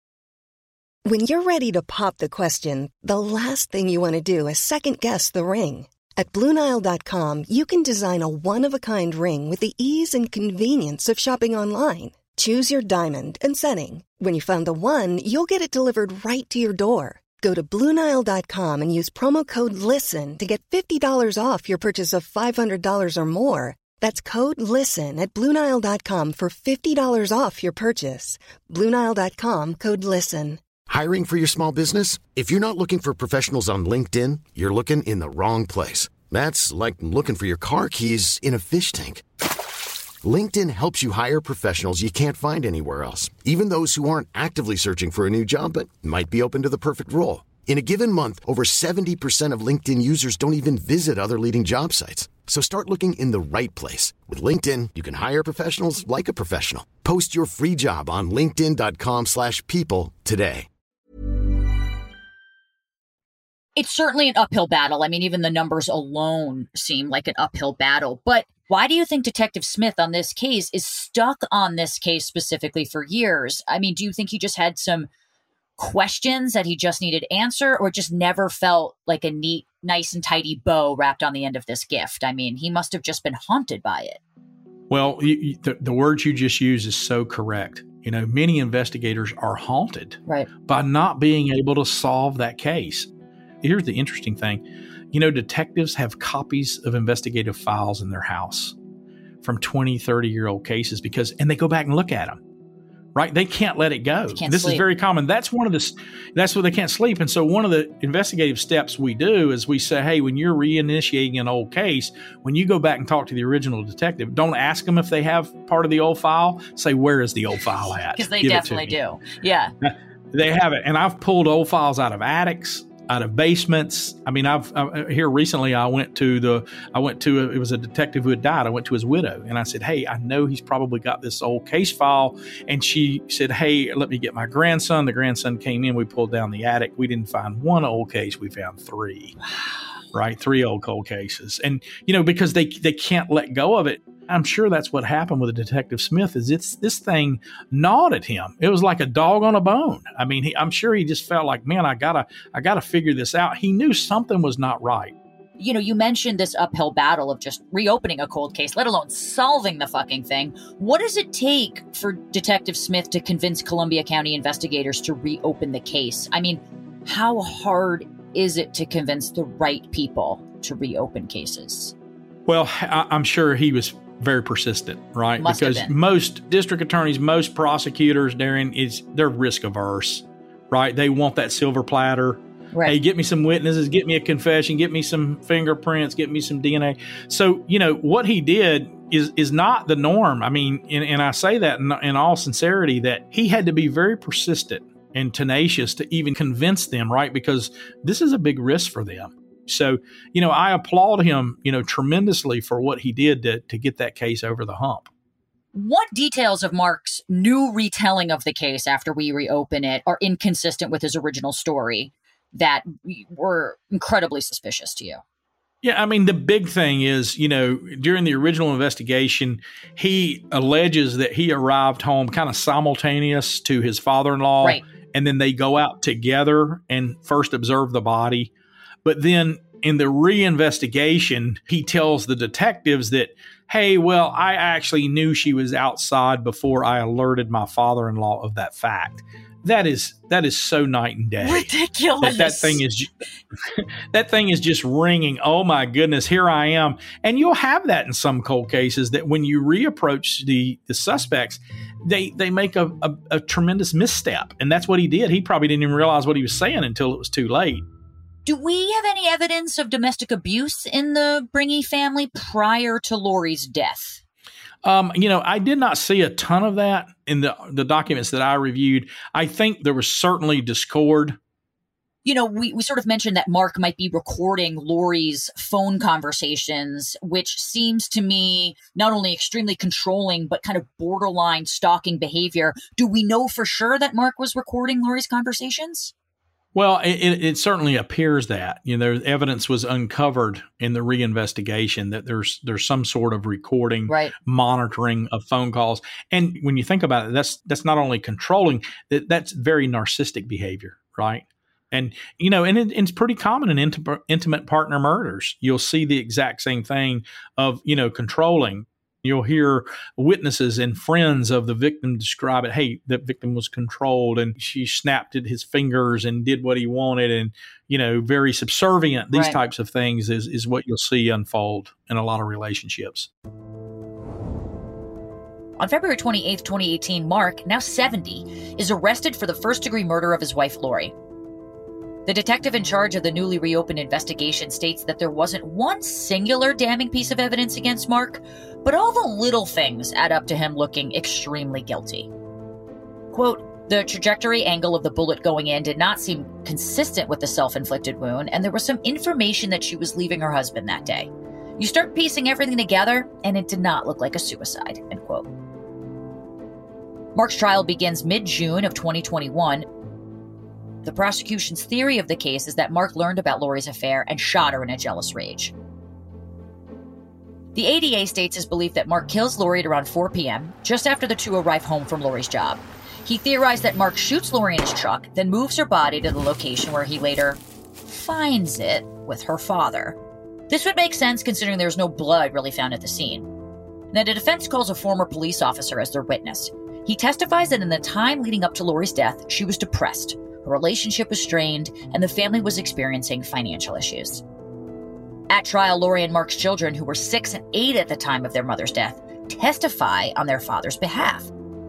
When you're ready to pop the question, the last thing you want to do is second guess the ring. At Bluenile.com, you can design a one of a kind ring with the ease and convenience of shopping online. Choose your diamond and setting. When you find the one, you'll get it delivered right to your door. Go to Bluenile.com and use promo code LISTEN to get $50 off your purchase of $500 or more. That's code LISTEN at Bluenile.com for $50 off your purchase. Bluenile.com code LISTEN. Hiring for your small business? If you're not looking for professionals on LinkedIn, you're looking in the wrong place. That's like looking for your car keys in a fish tank. LinkedIn helps you hire professionals you can't find anywhere else, even those who aren't actively searching for a new job but might be open to the perfect role. In a given month, over 70% of LinkedIn users don't even visit other leading job sites. So start looking in the right place. With LinkedIn, you can hire professionals like a professional. Post your free job on linkedin.com slash people today. It's certainly an uphill battle. I mean, even the numbers alone seem like an uphill battle. But why do you think Detective Smith on this case is stuck on this case specifically for years? I mean, do you think he just had some questions that he just needed answer or just never felt like a neat, nice and tidy bow wrapped on the end of this gift? I mean, he must have just been haunted by it. Well, you, the, the words you just used is so correct. You know, many investigators are haunted right. by not being able to solve that case. Here's the interesting thing you know, detectives have copies of investigative files in their house from 20, 30 year old cases because, and they go back and look at them right? They can't let it go. This sleep. is very common. That's one of the that's what they can't sleep. And so one of the investigative steps we do is we say, hey, when you're reinitiating an old case, when you go back and talk to the original detective, don't ask them if they have part of the old file. Say where is the old file at? Because they Give definitely do. Yeah. They have it, and I've pulled old files out of attics, out of basements. I mean, I've uh, here recently. I went to the. I went to. A, it was a detective who had died. I went to his widow, and I said, "Hey, I know he's probably got this old case file." And she said, "Hey, let me get my grandson." The grandson came in. We pulled down the attic. We didn't find one old case. We found three. Right, three old cold cases, and you know because they they can't let go of it. I'm sure that's what happened with Detective Smith. Is it's this thing gnawed at him? It was like a dog on a bone. I mean, he, I'm sure he just felt like, man, I gotta I gotta figure this out. He knew something was not right. You know, you mentioned this uphill battle of just reopening a cold case, let alone solving the fucking thing. What does it take for Detective Smith to convince Columbia County investigators to reopen the case? I mean, how hard is it to convince the right people to reopen cases? Well, I, I'm sure he was very persistent, right? Must because most district attorneys, most prosecutors, Darren, is they're risk averse, right? They want that silver platter. Right. Hey, get me some witnesses, get me a confession, get me some fingerprints, get me some DNA. So, you know, what he did is is not the norm. I mean, and, and I say that in, in all sincerity that he had to be very persistent and tenacious to even convince them, right? Because this is a big risk for them. So, you know, I applaud him, you know, tremendously for what he did to, to get that case over the hump. What details of Mark's new retelling of the case after we reopen it are inconsistent with his original story that were incredibly suspicious to you? Yeah, I mean, the big thing is, you know, during the original investigation, he alleges that he arrived home kind of simultaneous to his father in law Right. and then they go out together and first observe the body. But then in the reinvestigation, he tells the detectives that, hey, well, I actually knew she was outside before I alerted my father in law of that fact. That is that is so night and day. Ridiculous. That, that thing is that thing is just ringing. Oh my goodness, here I am. And you'll have that in some cold cases that when you reapproach the the suspects, they they make a, a, a tremendous misstep. And that's what he did. He probably didn't even realize what he was saying until it was too late. Do we have any evidence of domestic abuse in the Bringe family prior to Lori's death? Um, you know, I did not see a ton of that in the the documents that I reviewed. I think there was certainly discord. You know, we, we sort of mentioned that Mark might be recording Lori's phone conversations, which seems to me not only extremely controlling, but kind of borderline stalking behavior. Do we know for sure that Mark was recording Lori's conversations? Well, it, it, certainly appears that you know evidence was uncovered in the reinvestigation that there's there's some sort of recording, right. monitoring of phone calls, and when you think about it, that's that's not only controlling that that's very narcissistic behavior, right? And you know, and it, it's pretty common in intim- intimate partner murders. You'll see the exact same thing of you know controlling You'll hear witnesses and friends of the victim describe it. Hey, that victim was controlled and she snapped at his fingers and did what he wanted and, you know, very subservient. These right. types of things is, is what you'll see unfold in a lot of relationships. On February 28, 2018, Mark, now 70, is arrested for the first degree murder of his wife, Lori. The detective in charge of the newly reopened investigation states that there wasn't one singular damning piece of evidence against Mark, but all the little things add up to him looking extremely guilty. Quote, the trajectory angle of the bullet going in did not seem consistent with the self inflicted wound, and there was some information that she was leaving her husband that day. You start piecing everything together, and it did not look like a suicide. End quote. Mark's trial begins mid June of 2021. The prosecution's theory of the case is that Mark learned about Lori's affair and shot her in a jealous rage. The ADA states his belief that Mark kills Lori at around 4 p.m., just after the two arrive home from Lori's job. He theorized that Mark shoots Lori in his truck, then moves her body to the location where he later finds it with her father. This would make sense considering there was no blood really found at the scene. Now, the defense calls a former police officer as their witness. He testifies that in the time leading up to Lori's death, she was depressed, her relationship was strained, and the family was experiencing financial issues. At trial, Lori and Mark's children, who were six and eight at the time of their mother's death, testify on their father's behalf.